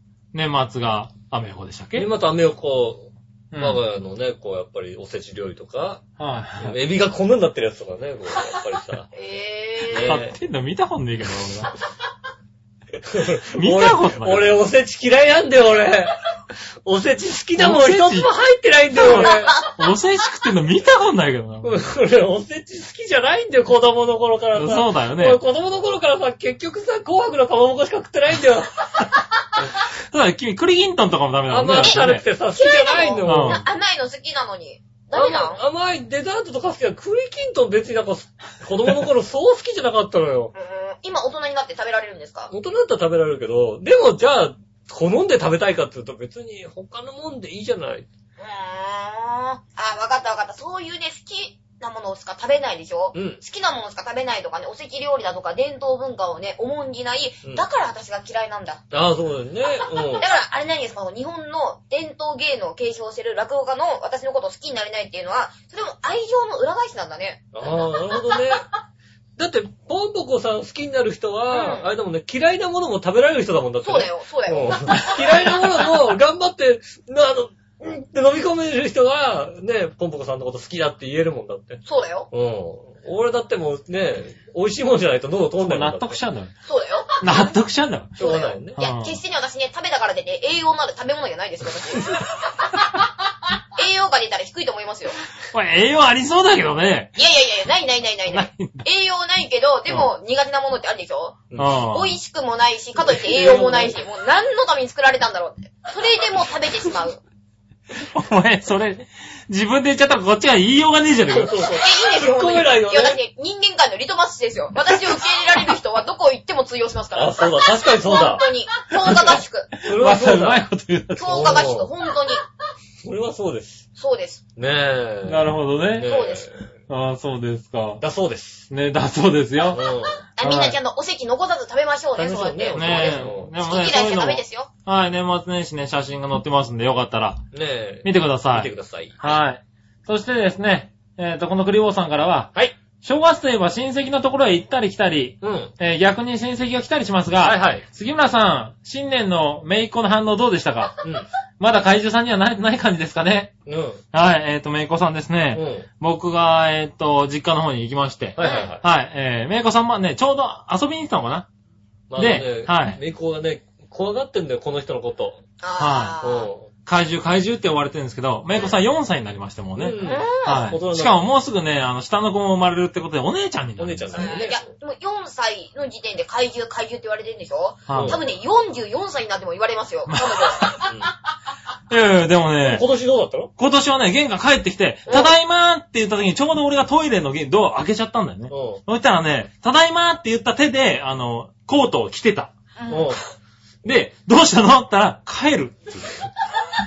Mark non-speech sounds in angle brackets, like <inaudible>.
年末が雨予報でしたっけ今と飴をこう、うん我が家のね、こう、やっぱりおせち料理とか、はい。エビがこんなになってるやつとかね、こう、やっぱりさ。 <laughs> えねー。買ってんの見たことねえけど、俺は見たことない。俺、俺、おせち嫌いなんだよ、俺。おせち好きだもん、一つも入ってないん <laughs> だよ、おせち食ってんの見たことないけ <laughs> どな。俺。俺、おせち好きじゃないんだよ、子供の頃からさ。そうだよ俺、ね。子供の頃からさ、結局さ、紅白のかまぼこしか食ってないんだよ。ただ、君、栗きんとんとかもダメだもんね。甘っただっるてくねてさ、好きじゃないんだうんもん。な甘いの好きなのに。ダメなの甘甘いデザートとか好きだ。栗きんとん別になんか、子供の頃そう好きじゃなかったのよ。うーん今大人になって食べられるんですか大人だったら食べられるけど、でもじゃあ、好んで食べたいかっていうと別に他のもんでいいじゃない。うーん。あ、わかったわかった。そういうね、好きなものしか食べないでしょうん好きなものしか食べないとかね、おせち料理だとか伝統文化をね、重んじないうん。だから私が嫌いなんだ。ああ、そうだよね。うんだか。ら、あれ何ですか日本の伝統芸能を継承してる落語家の私のことを好きになれないっていうのは、それも愛情の裏返しなんだね。ああ、なるほどね。だって、ポンポコさん好きになる人は、うんあれだもんね、嫌いなものも食べられる人だもんだって、ね。そうだよ、そうだよ。うん。嫌いなものも頑張って、なあの、うんって飲み込める人が、ね、ポンポコさんのこと好きだって言えるもんだって。そうだよ、うん。俺だってもうね、美味しいもんじゃないと喉通んないもんだって納得しちゃうんだよ。そうだよ。納得しちゃうんだよ。しょうがないよね。い <laughs> や、決してね、私ね、食べたからでね、栄養のある食べ物じゃないですよ、私。栄養価で言ったら低いと思いますよ。まあ栄養ありそうだけどね。いやいやいや、ないないないないない。栄養ないけど、でも苦手なものってあるでしょうう。んん美味しくもないし、かといって栄養もないし、もう何のために作られたんだろうって。それでもう食べてしまう。お前、それ、自分で言っちゃったらこっちは言いようがねえじゃねえか。え、いいんですよ、突っ込めないよねいや、だって人間界のリトマスですよ。私を受け入れられる人はどこ行っても通用しますから。あ、そうだ、確かにそうだ本。当に。強化合宿。それまはたそううまいだ。こと言うな。強化合宿、本当に。それはそうです。そうです。ねえ。なるほどね。ねえそうです。ああ、そうですか。だそうです。ね、だそうですうんよ。。あみんなちゃんとお席残さず食べましょうね、食べそうまやしょっうて。ねそうそうでねえでもね、です。好き嫌いしちゃダメでよ。すよ。はい、年末年始ね、写真が載ってますんで、よかったら、ねえ。見てくださ見ていく。ださい。はい。そしてですね、えっ、と、このクリボーさんからは、はい。正月といえば親戚のところへ行ったり来たり、うん。えー逆に親戚が来たりしますが、はいはい。杉村さん、新年の姪っ子の反応どうでしたか <laughs> うん。まだ怪獣さんには慣れ <laughs> てない感じですかねうん。はい、えっ、と、姪っ子さんですね。うん。僕が、えっ、と、実家の方に行きまして、はいはいはい。はい、えー、姪っ子さんもね、ちょうど遊びに行ってたのかなまあねではいメイコがね、怖がってんだよ、この人のこと。あ怪獣、怪獣って呼ばれてるんですけど、メイコさん4歳になりまして、もううん。ね。うんあ。は大人い。のしかももうすぐね、あの、下の子も生まれるってことで、お姉ちゃんになる。お姉ちゃんだうんね。いや、でも4歳の時点で怪獣、怪獣って言われてるんでしょはい多分ね、44歳になっても言われますよ。彼女いやいや、でもうんね、今年どうだったの今年はね、玄関帰ってきて、ただいまーって言った時に、ちょうど俺がトイレのゲドア開けちゃったんだよね。うそしたらね、ただいまーって言った手で、あの、コートを着てた。ん。うんうん。で、どうしたのって言ったら、帰る。